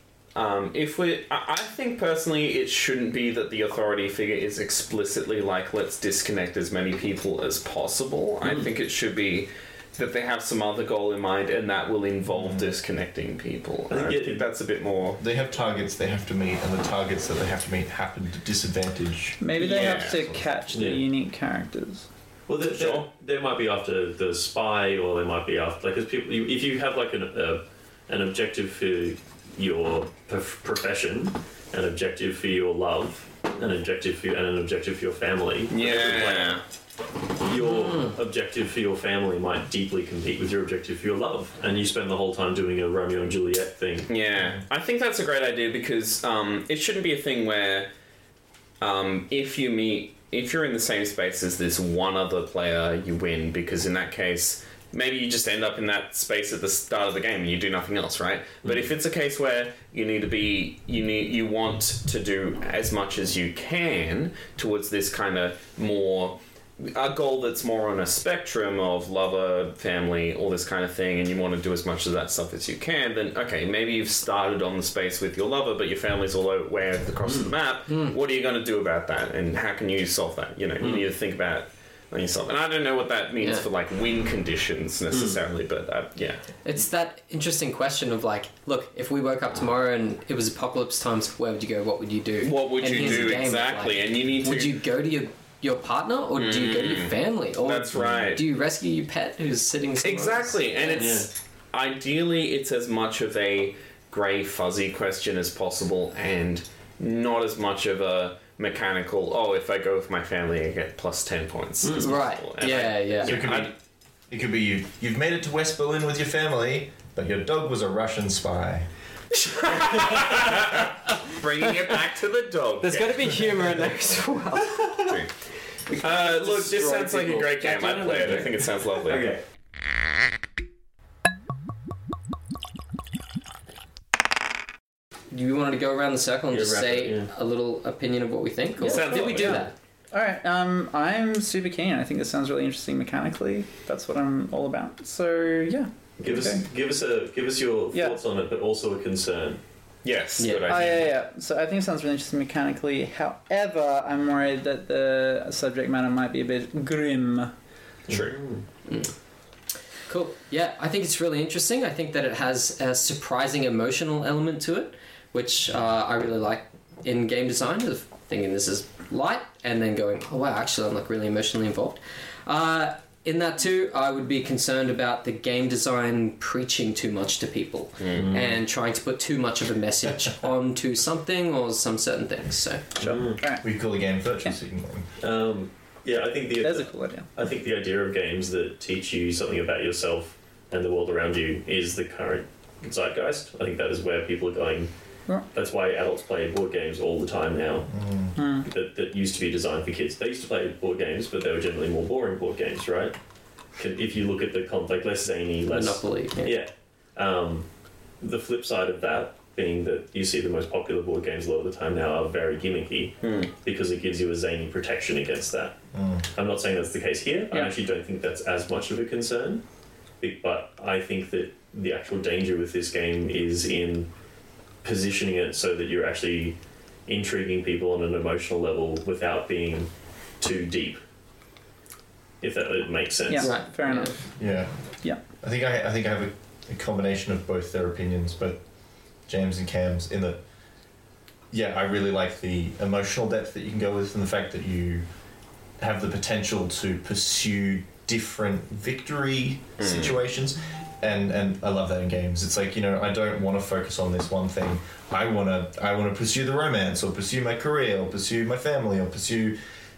um, if we, I I think personally, it shouldn't be that the authority figure is explicitly like, let's disconnect as many people as possible. I think it should be that they have some other goal in mind, and that will involve disconnecting people. I think I it- think that's a bit more. They have targets they have to meet, and the targets that they have to meet happen to disadvantage. Maybe they Yeah. have to catch the Yeah. unique characters. Well, they Sure. they might be after the spy, or they might be after like 'cause people. You, if you have like an uh, an objective for your prof- profession, an objective for your love, an objective for and an objective for your family. Yeah. your objective for your family might deeply compete with your objective for your love, and you spend the whole time doing a Romeo and Juliet thing. Yeah, I think that's a great idea because um, it shouldn't be a thing where um, if you meet, if you're in the same space as this one other player, you win because in that case, maybe you just end up in that space at the start of the game and you do nothing else, right? But if it's a case where you need to be, you need, you want to do as much as you can towards this kind of more a goal that's more on a spectrum of lover, family, all this kind of thing, and you want to do as much of that stuff as you can, then okay, maybe you've started on the space with your lover, but your family's all over way over the across the Hmm. map. What are you going to do about that, and how can you solve that? You know, you need to think about on yourself. And I don't know what that Hmm. means Yeah. Hmm. for like win conditions necessarily, but uh, yeah, It's that interesting question of like, look, if we woke up tomorrow and it was apocalypse times, where would you go? What would you do? what would And you here's a do game of, exactly? like, and you need to. would you go to your your partner or do you go to your family? Or Mm. That's right. Do you rescue your pet who's sitting somewhere else? Exactly, and it's ideally it's as much of a grey fuzzy question as possible, and not as much of a mechanical. Oh, if I go with my family, I get plus ten points. as Mm, Right. possible. And Yeah, I- yeah. It could be, it could be you, you've made it to West Berlin with your family, but your dog was a Russian spy. Bringing it back to the dog. There's got to be humor in there as well. game. Uh, look, this sounds like a people. great game. I'd play it. I think it sounds lovely. Okay. Do you want to go around the circle and Yeah, just wrap say it, yeah. a little opinion of what we think? Or Sounds did we lovely. do that? All right, um, I'm super keen. I think this sounds really interesting mechanically. That's what I'm all about. So yeah, Give us, Okay. give us a, give us your Yeah. thoughts on it, but also a concern. Yes. Yeah. Good Oh, idea. yeah, yeah. So I think it sounds really interesting mechanically. However, I'm worried that the subject matter might be a bit grim. Mm. True. Cool. Yeah, I think it's really interesting. I think that it has a surprising emotional element to it, which uh, I really like in game design of thinking this is light and then going, oh wow, actually I'm like really emotionally involved. Uh, in that too, I would be concerned about the game design preaching too much to people and trying to put too much of a message onto something or some certain things. So We could call the game virtue signaling. Um, yeah, I think the There's a cool idea. I think the idea of games that teach you something about yourself and the world around you is the current zeitgeist. I think that is where people are going. Yeah. That's why adults play board games all the time now. Hmm. That, that used to be designed for kids. They used to play board games, but they were generally more boring board games, right? 'Cause If you look at the conflict, less zany, less Monopoly. yeah. Um, the flip side of that being that you see the most popular board games a lot of the time now are very gimmicky Hmm. because it gives you a zany protection against that. I'm not saying that's the case here. I Yeah. actually don't think that's as much of a concern, be- but I think that the actual danger with this game is in positioning it so that you're actually intriguing people on an emotional level without being too deep. If that it makes sense. Yeah, Right. fair Yeah. enough. Yeah. Yeah. I think I, I think I have a, a combination of both their opinions, but James and Cam's in that. Yeah, I really like the emotional depth that you can go with, and the fact that you have the potential to pursue different victory situations. And, and I love that in games. It's like you know I don't want to focus on this one thing. I wanna I wanna pursue the romance, or pursue my career, or pursue my family, or pursue,